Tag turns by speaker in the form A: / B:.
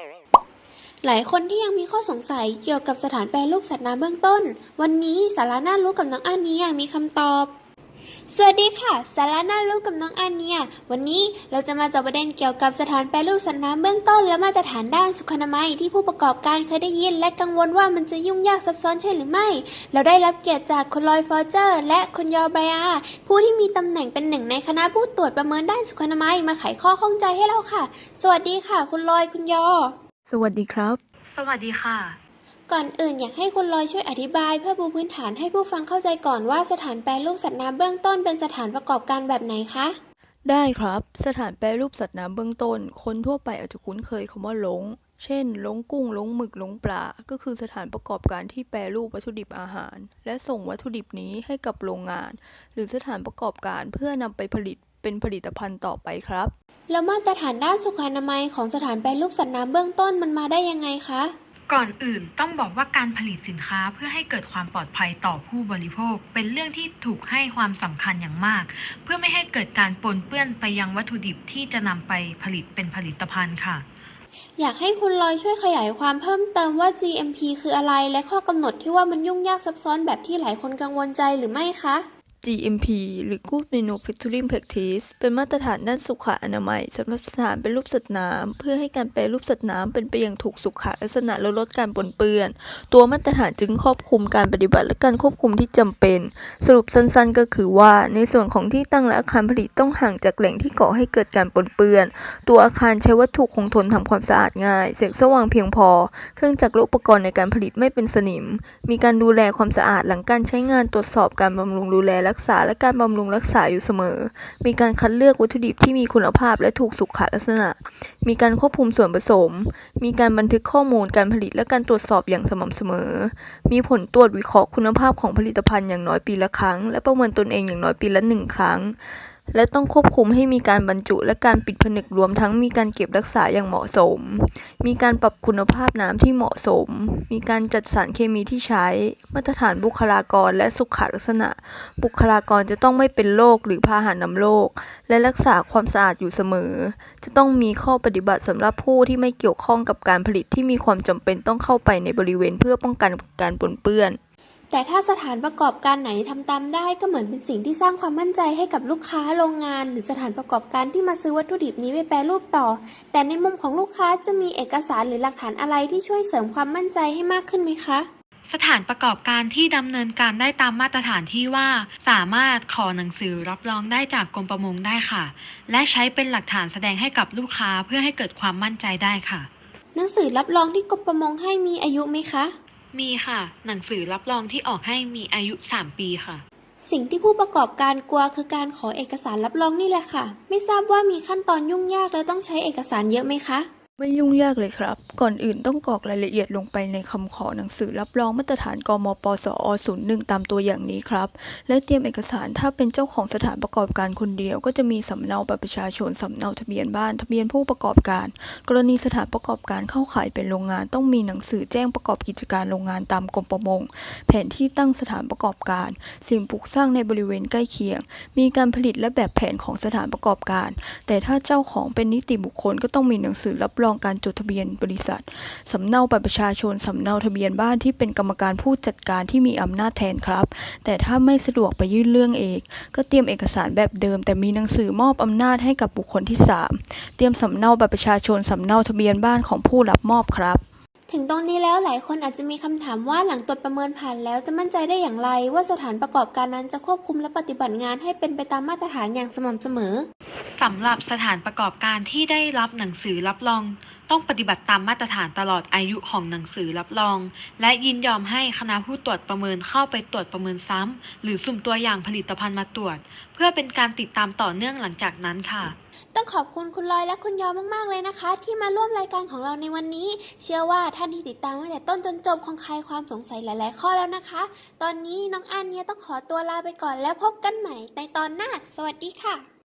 A: หลายคนที่ยังมีข้อสงสัยเกี่ยวกับสถานแปรรูปสัตว์น้ำเบื้องต้น วันนี้สาระน่ารู้กับน้องอาเนียมีคำตอบ สวัสดีค่ะ สาระน่ารู้กับน้องอาเนีย วันนี้เราจะมาเจาะประเด็นเกี่ยวกับสถานแปรรูปสัตว์น้ำเบื้องต้น และมาตรฐานด้านสุขอนามัยที่ผู้ประกอบการเคยได้ยิน และกังวลว่ามันจะยุ่งยากซับซ้อนใช่หรือไม่ เราได้รับเกียรติจากคุณลอยฟอร์เจอร์ และคุณยอไบรอาผู้ที่มีตำแหน่งเป็นหนึ่งในคณะผู้ตรวจประเมินด้านสุขอนามัยมาไขข้อข้องใจให้เราค่ะ สวัสดีค่ะ คุณลอยคุณยอ
B: สวัสดีครับ
C: สวัสดีค่ะ
A: ก่อนอื่นอยากให้คุณลอยช่วยอธิบายเพื่อปูพื้นฐานให้ผู้ฟังเข้าใจก่อนว่าสถานแปรรูปสัตว์น้ำเบื้องต้นเป็นสถานประกอบการแบบไหนคะ
B: ได้ครับ สถานแปรรูปสัตว์น้ำเบื้องต้น คนทั่วไปอาจจะคุ้นเคยคำว่าลง เช่นลงกุ้งลงหมึกลงปลา ก็คือสถานประกอบการที่แปรรูปวัตถุดิบอาหาร และส่งวัตถุดิบนี้ให้กับโรงงาน หรือสถานประกอบการเพื่อนำไปผลิตเป็นผลิตภัณฑ์ต่อไปครับ
A: แล้วมาตรฐานด้านสุขอนามัยของสถานแปรรูปสัตว์น้ำเบื้องต้นมันมาได้ยังไงคะ
C: ก่อนอื่นต้องบอกว่าการผลิตสินค้าเพื่อให้เกิดความปลอดภัยต่อผู้บริโภค เป็นเรื่องที่ถูกให้ความสำคัญอย่างมาก เพื่อไม่ให้เกิดการปนเปื้อนไปยังวัตถุดิบที่จะนำไปผลิตเป็นผลิตภัณฑ์ค่ะ
A: อยากให้คุณลอยช่วยขยายความเพิ่มเติมว่า GMP คืออะไร และข้อกำหนดที่ว่ามันยุ่งยากซับซ้อนแบบที่หลายคนกังวลใจหรือไม่คะ
B: GMP หรือ Good Manufacturing Practice เป็นมาตรฐานด้านสุขอนามัยสำหรับสถานเป็นรูปสัตว์น้ำเพื่อให้การแปรรูปสัตว์น้ำเป็นไปอย่างถูกสุขลักษณะและลดการปนเปื้อน ตัวมาตรฐานจึงครอบคลุมการปฏิบัติและการควบคุมที่จำเป็น สรุปสั้นๆ ก็คือว่า ในส่วนของที่ตั้งและอาคารผลิตต้องห่างจากแหล่งที่ก่อให้เกิดการปนเปื้อน ตัวอาคารใช้วัตถุคงทนทำความสะอาดง่ายแสงสว่างเพียงพอ เครื่องจักรและอุปกรณ์ในการผลิตไม่เป็นสนิม มีการดูแลความสะอาดหลังการใช้งานตรวจสอบการบำรุงดูแลและรักษาและการบำรุงรักษาอยู่เสมอ มีการคัดเลือกวัตถุดิบที่มีคุณภาพและถูกสุขลักษณะ มีการควบคุมส่วนผสม มีการบันทึกข้อมูลการผลิตและการตรวจสอบอย่างสม่ำเสมอ มีผลตรวจวิเคราะห์คุณภาพของผลิตภัณฑ์อย่างน้อยปีละครั้ง และประเมินตนเองอย่างน้อยปีละหนึ่งครั้ง และต้องควบคุมให้มีการบรรจุและการปิดผนึกรวมทั้งมีการเก็บรักษาอย่างเหมาะสม มีการปรับคุณภาพน้ำที่เหมาะสม มีการจัดสารเคมีที่ใช้ มาตรฐานบุคลากรและสุขลักษณะ บุคลากรจะต้องไม่เป็นโรคหรือพาหะนำโรคและรักษาความสะอาดอยู่เสมอ จะต้องมีข้อปฏิบัติสำหรับผู้ที่ไม่เกี่ยวข้องกับการผลิตที่มีความจำเป็นต้องเข้าไปในบริเวณเพื่อป้องกันการปนเปื้อน
A: แต่ถ้าสถานประกอบการไหนทำตามได้ก็เหมือนเป็นสิ่งที่สร้างความมั่นใจให้กับลูกค้าโรงงาน หรือสถานประกอบการที่มาซื้อวัตถุดิบนี้ไปแปรรูปต่อ แต่ในมุมของลูกค้าจะมีเอกสารหรือหลักฐานอะไรที่ช่วยเสริมความมั่นใจให้มากขึ้นไหมคะ
C: สถานประกอบการที่ดำเนินการได้ตามมาตรฐานที่ว่า สามารถขอหนังสือรับรองได้จากกรมประมงได้ค่ะ และใช้เป็นหลักฐานแสดงให้กับลูกค้าเพื่อให้เกิดความมั่นใจได้ค่ะ
A: หนังสือรับรองที่กรมประมงให้มีอายุไหมคะ
C: มีค่ะ หนังสือรับรองที่ออกให้มีอายุ 3 ปีค่ะ
A: สิ่งที่ผู้ประกอบการกลัวคือการขอเอกสารรับรองนี่แหละค่ะ ไม่ทราบว่ามีขั้นตอนยุ่งยากและต้องใช้เอกสารเยอะไหมคะ
B: ไม่ยุ่งยากเลยครับ ก่อนอื่นต้องกรอกรายละเอียดลงไปในคำขอหนังสือรับรองมาตรฐานกมปสอ01 ตามตัวอย่างนี้ครับ และเตรียมเอกสารถ้าเป็นเจ้าของสถานประกอบการคนเดียว ก็จะมีสำเนาบัตรประชาชน สำเนาทะเบียนบ้าน ทะเบียนผู้ประกอบการ กรณีสถานประกอบการเข้าขายเป็นโรงงาน ต้องมีหนังสือแจ้งประกอบกิจการโรงงานตามกรมประมง แผนที่ตั้งสถานประกอบการ สิ่งปลูกสร้างในบริเวณใกล้เคียง มีการผลิตและแบบแผนของสถานประกอบการ แต่ถ้าเจ้าของเป็นนิติบุคคลก็ต้องมีหนังสือรับรองรองการจดทะเบียนบริษัท สำเนาบัตรประชาชน สำเนาทะเบียนบ้านที่เป็นกรรมการผู้จัดการที่มีอำนาจแทนครับ แต่ถ้าไม่สะดวกไปยื่นเรื่องเอง ก็เตรียมเอกสารแบบเดิม แต่มีหนังสือมอบอำนาจให้กับบุคคลที่ 3 เตรียมสำเนาบัตรประชาชน สำเนาทะเบียนบ้านของผู้รับมอบครับ
A: ถึงตรงนี้แล้วหลายคนอาจจะมีคำถามว่าหลังตรวจประเมินผ่านแล้วจะมั่นใจได้อย่างไร ว่าสถานประกอบการนั้นจะควบคุมและปฏิบัติงานให้เป็นไปตามมาตรฐานอย่างสม่ำเสมอ
C: สำหรับสถานประกอบการที่ได้รับหนังสือรับรอง ต้องปฏิบัติตามมาตรฐานตลอดอายุของหนังสือรับรอง และยินยอมให้คณะผู้ตรวจประเมินเข้าไปตรวจประเมินซ้ำ หรือสุ่มตัวอย่างผลิตภัณฑ์มาตรวจ เพื่อเป็นการติดตามต่อเนื่องหลังจากนั้นค่ะ
A: ต้องขอบคุณคุณลอยและคุณยอมมาก ๆ เลยนะคะ ที่มาร่วมรายการของเราในวันนี้ เชื่อว่าท่านที่ติดตามตั้งแต่ต้นจนจบคงคลายความสงสัยหลาย ๆ ข้อแล้วนะคะ ตอนนี้น้องอันเนี่ยต้องขอตัวลาไปก่อนแล้วพบกันใหม่ในตอนหน้า สวัสดีค่ะ